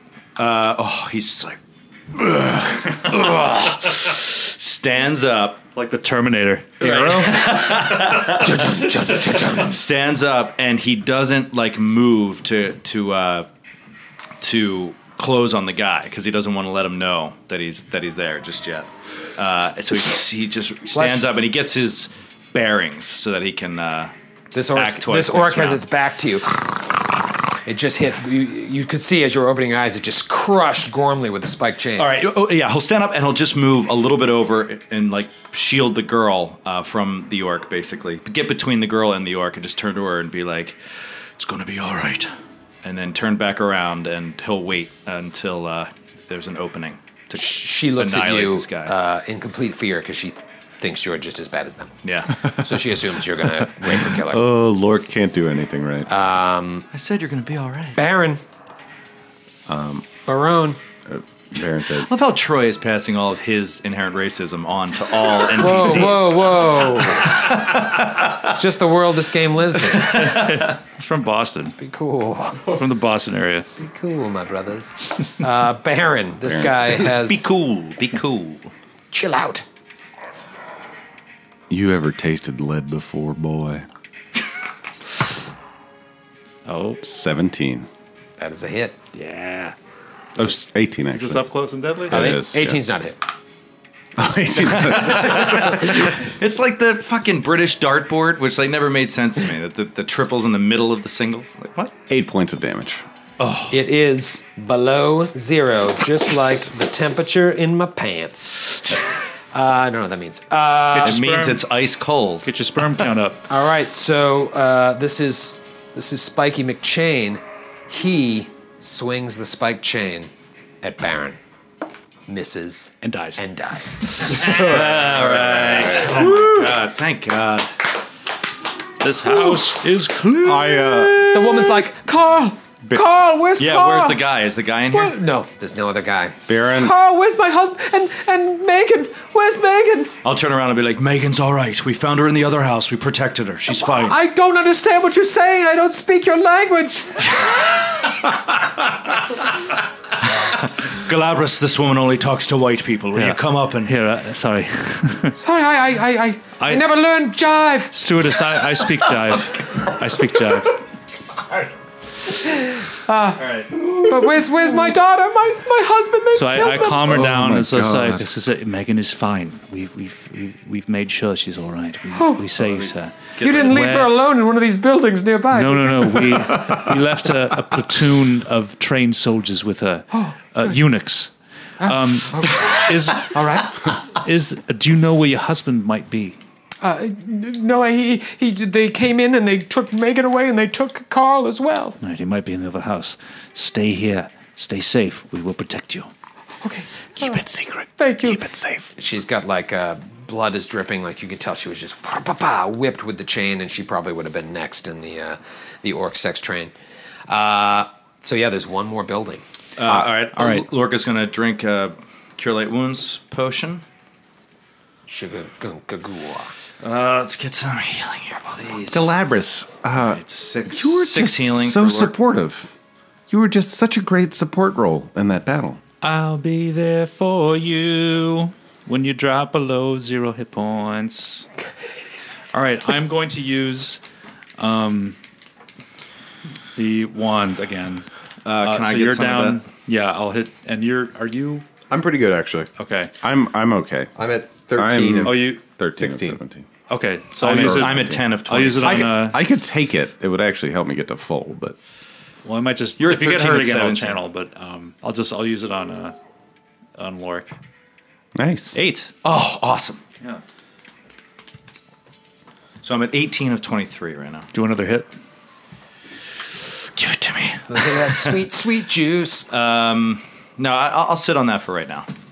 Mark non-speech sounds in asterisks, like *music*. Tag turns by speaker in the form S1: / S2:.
S1: Oh, he's just like ugh, ugh. *laughs* stands up,
S2: Like the Terminator. *laughs*
S1: *laughs* stands up, and he doesn't like move to to uh, to close on the guy because he doesn't want to let him know that he's that he's there just yet. Uh, so he, he just stands up and he gets his bearings so that he can. Uh,
S3: This orc,
S1: Back twice
S3: this orc
S1: next
S3: has
S1: round.
S3: its back to you. It just hit. You, you could see as you were opening your eyes, it just crushed Gormley with a spike chain.
S1: All right. Oh, yeah, he'll stand up and he'll just move a little bit over and like shield the girl uh, from the orc, basically. Get between the girl and the orc and just turn to her and be like, "It's gonna be all right." And then turn back around and he'll wait until uh, there's an opening. To
S3: She looks at
S1: annihilate
S3: you
S1: This guy.
S3: Uh, in complete fear because she th- thinks you're just as bad as them.
S1: yeah.
S3: So she assumes you're going to rape or kill her.
S4: Oh, Lord can't do anything right.
S1: *laughs* I said you're gonna be all right.
S3: Baron. Um,
S1: um,
S3: Barone.
S4: Baron said.
S1: I love how Troy is passing all of his inherent racism on to all
S3: Whoa,
S1: NPCs.
S3: whoa, whoa. it's just the world this game lives in.
S2: It's from Boston.
S3: Be cool.
S2: From the Boston area.
S3: Be cool, my brothers. Uh, Baron. This guy has.
S1: Be cool. Be cool.
S3: Chill out.
S4: You ever tasted lead before, boy?
S2: Oh.
S4: 17.
S3: That is a hit.
S2: Yeah.
S4: Oh, s- 18,
S2: Is this
S4: actually.
S2: up close and deadly?
S1: Uh,
S4: It
S3: Eight-
S4: is, yeah.
S3: 18's not a hit.
S4: *laughs* 18.
S1: It's like the fucking British dartboard, which like never made sense to me. That the, the triples in the middle of the singles. Like what?
S4: Eight points of damage.
S3: It is below zero, just like the temperature in my pants. Uh, I don't know what that means. Uh,
S1: it means
S2: sperm.
S1: it's ice cold.
S2: Get your sperm
S1: *laughs*
S2: count up.
S3: all right, so uh, this is this is Spiky McChain. He swings the spike chain at Baron, misses,
S2: And dies.
S3: and dies.
S1: God, thank God.
S2: This house is clear.
S4: I, uh,
S3: The woman's like, Carl, Carl, where's
S1: Yeah,
S3: Carl?
S1: where's the guy? Is the guy in here?
S3: Where- No, there's no other guy.
S4: Baron,
S3: Carl, where's my husband? And and Megan, where's Megan?
S1: I'll turn around and be like, Megan's all right. We found her in the other house. We protected her.
S3: *laughs*
S1: She's fine.
S3: I don't understand what you're saying. I don't speak your language.
S1: Galabras, this woman only talks to white people. Will
S2: Yeah.
S1: you come up and
S2: Here, uh, sorry.
S3: Sorry, I, I, I, I, I,
S2: I-
S3: never learned jive.
S2: Stewardess, I, I speak jive. I speak jive.
S3: But where's, where's my daughter? My, my husband. They
S2: So
S3: killed
S2: I, I
S3: them.
S2: calm her
S1: Oh
S2: down
S4: my
S2: and so it's like,
S4: God.
S2: this is it. Megan is fine. We've, we've, we've, we've made sure she's all right. We, we saved her.
S3: You didn't leave
S2: Where-
S3: her alone in one of these buildings nearby.
S2: No, no, no. We, we left a, a platoon of trained soldiers with her.
S3: Oh,
S2: uh, eunuchs. Um, is,
S3: Ah, All right.
S2: is, do you know where your husband might be?
S3: Uh, n- no, he, he, they came in and they took Megan away and they took Carl as well.
S2: Right, he might be in the other house. Stay here. Stay safe. We will protect you.
S3: Okay. Keep it secret. Thank you. Keep it safe. She's got like uh, blood is dripping. Like you can tell she was just pa pa pa whipped with the chain, and she probably would have been next in the uh, the orc sex train. Uh, so yeah, there's one more building.
S1: Uh, all right, all
S2: right.
S1: right. Lorca's gonna drink uh, cure light wounds potion.
S3: Shugagagagua.
S1: Uh, let's get some healing here, please.
S4: Galabras, uh,
S1: It's six.
S4: you were
S1: six
S4: just
S1: healing.
S4: so
S1: for Lorca.
S4: supportive. You were just such a great support role in that battle.
S2: I'll be there for you when you drop below zero hit points. All right, I'm going to use um, the wand again.
S1: Uh, can I
S2: so
S1: get
S2: you're
S1: some of
S2: down.
S1: that?
S2: Yeah, I'll hit. And you're. Are you
S5: I'm pretty good actually.
S2: okay?
S4: I'm I'm okay.
S5: I'm at 13
S4: I'm-
S2: Oh,
S5: of
S2: you
S4: 13 of
S5: 16.
S4: 17.
S2: okay? So
S1: I'm,
S2: I'll use
S1: at,
S2: it.
S1: I'm at ten of
S2: I'll
S1: twenty.
S2: use it
S4: I
S2: on.
S4: could,
S2: Uh,
S4: I could take it. It would actually help me get to full, but
S2: uh, well, I might just.
S1: You're at
S2: if you get
S1: 13
S2: hurt
S1: of
S2: again, I'll
S1: 17.
S2: channel. But um, I'll just. I'll use it on. Uh, on Lorik.
S4: nice.
S2: Eight.
S1: Oh, awesome.
S2: Yeah.
S1: So I'm at 18 of 23 right now.
S2: Do you want another hit?
S1: Give it to me.
S3: Look at that sweet, sweet juice.
S1: No, I, I'll I'll sit on that for right now.